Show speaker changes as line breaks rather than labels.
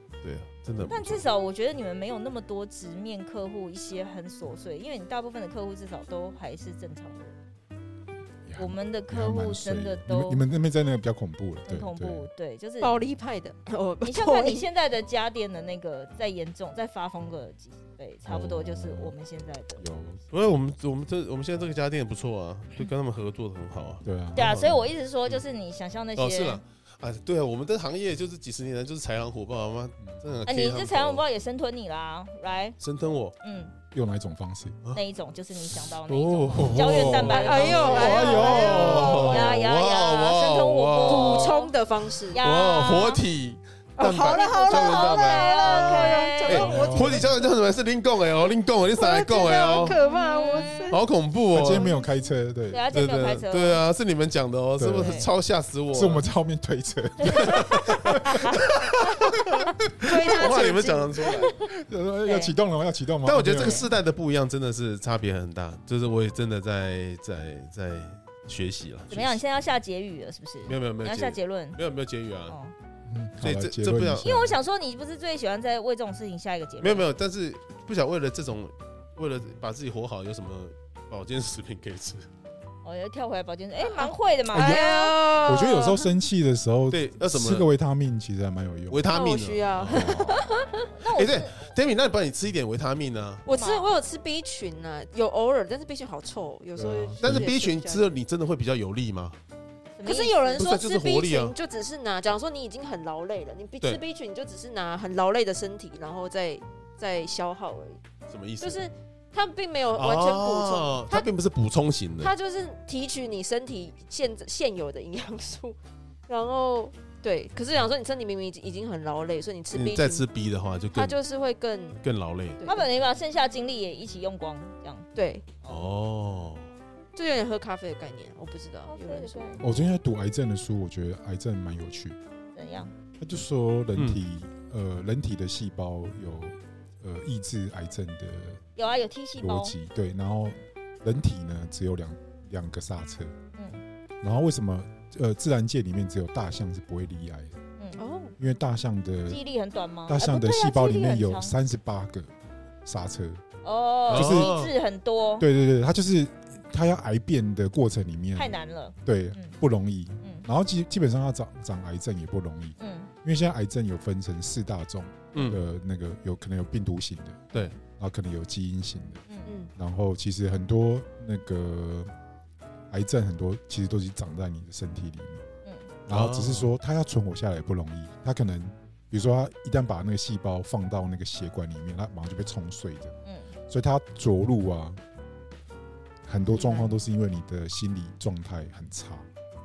对，啊真的很不错。
但至少我觉得你们没有那么多直面客户一些很琐碎，因为你大部分的客户至少都还是正常人。
也
啊
还
我们的
也还
客户
蛮衰
真的
你们
都
你们那边真的比较恐怖了，对
很恐怖
对，
对，就是
暴力派的。哦，
你像看你现在的家电的那个再严重，再发疯个几十倍，差不多就是我们现在
哦
的。
有
因为我们我们这我们现在这个家店也不错啊，就跟他们合作的很好啊。
对啊，
对啊，所以我一直说，就是你想象那
哦，是
些，
了，啊，对啊，我们的行业就是几十年来就是豺狼虎豹，妈
嗯
真的
啊，
可
你
以
这
很
财务
多
报也生吞你啦，来，
深吞我，
嗯，
用哪一种方式？
那一种就是你想到的那一种
哦
胶原蛋白的方
哎
式，
呦哎呦
哦
呀呀
哇
呀，
哇
生吞活
哇
剥，
补充的方式。
呀，
哇，活体
哦
蛋白，
啊好了好了
胶原
好
蛋
了
白
好了，讲
哎
哦
到我
啊活体胶原蛋白是拎供哎哦，拎供哎，你上来供哎
好
哦，
可怕，我是
好恐怖
我今天
哦，
没有开车，对
对，啊，今
对
天没有开
对
车，
对啊，是你们讲的哦，是不是
对
超吓死我？
是我们在后面推 车，
推他
哇，你
前
们
进
讲。得出来。
要启动了，要启动了。
但我觉得这个
没有
世代的不一样，真的是差别很大。就是我也真的在在在学习了。
怎么样？你
学习
现在要下结语了是不是？
没有没有没
你
有
要下
结
结论
没有没有结语啊，
哦。
嗯
所以
好了
这
结
这
论
不要
一下
因为我想说，你不是最喜欢在为这种事情下一个结论？
没有没有，但是不想为了这种，为了把自己活好，有什么保健食品可以吃？
哦，又跳回来保健室，哎，蛮会的嘛。
哎
对啊
呀
我觉得有时候生气的时候，
对，那什
吃个
么
维他命其实还蛮有用。
维他命啊
那
呢？
我需要
那我
哎，
是
对，Demi，那你帮你吃一点维他命啊。
我吃我有吃 B 群啊，有偶尔，但是 B 群好臭，有时候
对啊。
嗯但是 B 群吃，了，你真的会比较有力吗？
什么
可
意思
是有人
不
说
是就是
吃
活
B
力啊
群就只是拿，假如说你已经很劳累了，你 B
对
吃 B 群你就只是拿很劳累的身体，然后再再消耗而已，
什么意思？
就是它并没有完全补充，
哦
它
它并不是补充型的。
它就是提取你身体现现有的营养素， 然后对。可是想说你身体明明已经已经很劳累，所以你吃 B
你
群，
再嗯吃 B 的话，就
它
更
就是会更
更劳累
对
他本来把剩下精力也一起用光，这样。
对，
哦。
就有点喝咖啡的概念，我不知道有人说。
我最近在读癌症的书，我觉得癌症蛮有趣的。
怎样？
他就说人体
嗯
呃人体的细胞有呃抑制癌症的
有啊，有 T 细
逻
胞，
辑，对，然后人体呢只有两两个刹车，
嗯
然后为什么呃自然界里面只有大象是不会罹癌的？
嗯，
哦，
因为大象
记忆
的
力很短吗？
大象的
哎
细胞里面
不对
有
啊记忆力很长
三十八个刹车，
哦，
就是
机制很多，
对对对，它就是它要癌变的过程里面
太难了，
对
嗯
不容易，
嗯
然后基基本上要长长癌症也不容易，
嗯
因为现在癌症有分成四大种，
嗯，
呃，那个有可能有病毒型的，
对
然后可能有基因型的，
嗯
嗯，
然后其实很多那个癌症很多其实都已经长在你的身体里
哦
面，
嗯
然后只是说它要存活下来也不容易，它可能比如说它一旦把那个细胞放到那个血管里面，它马上就被冲碎的，
嗯
所以它着陆啊，很多状况都是因为你的心理状态很差，